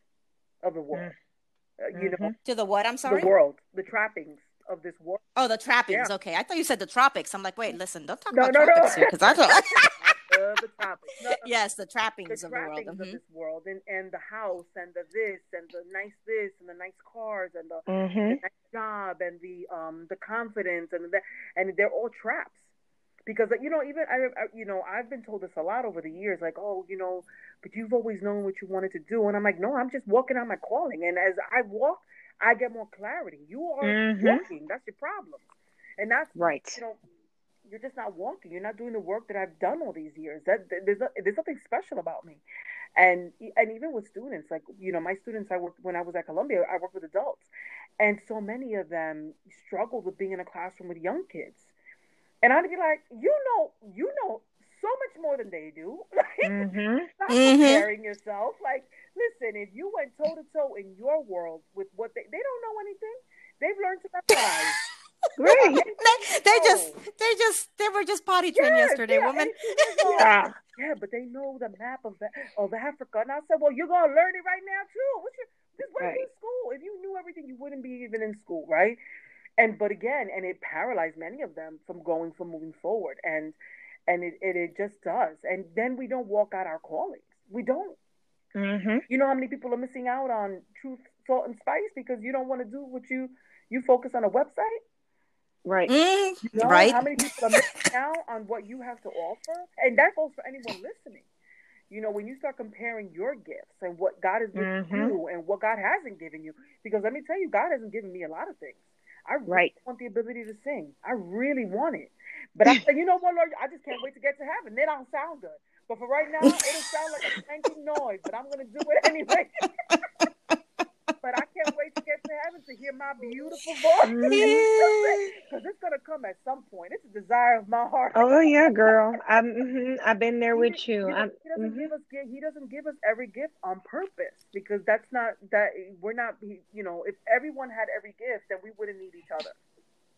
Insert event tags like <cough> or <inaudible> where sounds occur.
of the world. Mm. Uh, you mm-hmm. know, to the what? I'm sorry. The world, the trappings of this world. Oh, the trappings. Yeah. Okay, I thought you said the tropics. I'm like, wait, listen, don't talk no, about no, tropics no. here because I don't. <laughs> <laughs> the trappings. No, yes, the trappings, the of, trappings the world. Mm-hmm. of this world, and and the house, and the this, and the nice this, and the nice cars, and the, mm-hmm. the nice job, and the um the confidence, and the and they're all traps. Because you know, even I, I, you know, I've been told this a lot over the years, like, oh, you know, but you've always known what you wanted to do, and I'm like, no, I'm just walking on my calling, and as I walk, I get more clarity. You are mm-hmm. walking. That's your problem, and that's right. You know, you're just not walking. You're not doing the work that I've done all these years. That there's there's something special about me, and and even with students, like you know, my students I worked when I was at Columbia, I worked with adults, and so many of them struggled with being in a classroom with young kids, and I'd be like, you know, you know so much more than they do. <laughs> Like, mm-hmm. stop mm-hmm. comparing yourself. Like, listen, if you went toe to toe in your world with what they they don't know anything, they've learned to memorize. Great. <laughs> they, they just they just they were just potty trained yes, yesterday, yeah, woman. yeah. <laughs> yeah, but they know the map of of Africa. And I said, Well, you're gonna learn it right now too. What's your this right. in school. If you knew everything, you wouldn't be even in school, right? And but again, and it paralyzed many of them from going from moving forward. And and it, it, it just does. And then we don't walk out our callings. We don't. Mm-hmm. You know how many people are missing out on truth, salt, and spice because you don't want to do what you you focus on a website. Right. Mm, you know right. How many people are missing out on what you have to offer? And that goes for anyone listening. You know, when you start comparing your gifts and what God has given mm-hmm. you and what God hasn't given you, because let me tell you, God hasn't given me a lot of things. I really right. want the ability to sing. I really want it. But I <laughs> said, you know what, Lord, I just can't wait to get to heaven. Then I'll sound good. But for right now, it'll sound like a clanking noise, but I'm going to do it <laughs> anyway. <laughs> but I can't wait to get to heaven to hear my beautiful <laughs> voice. <laughs> Because it's going to come at some point. It's a desire of my heart. Oh, yeah, girl. I'm, mm-hmm, I've been there with you. He, doesn't, he doesn't mm-hmm. give us he doesn't give us every gift on purpose because that's not that we're not you know if everyone had every gift then we wouldn't need each other.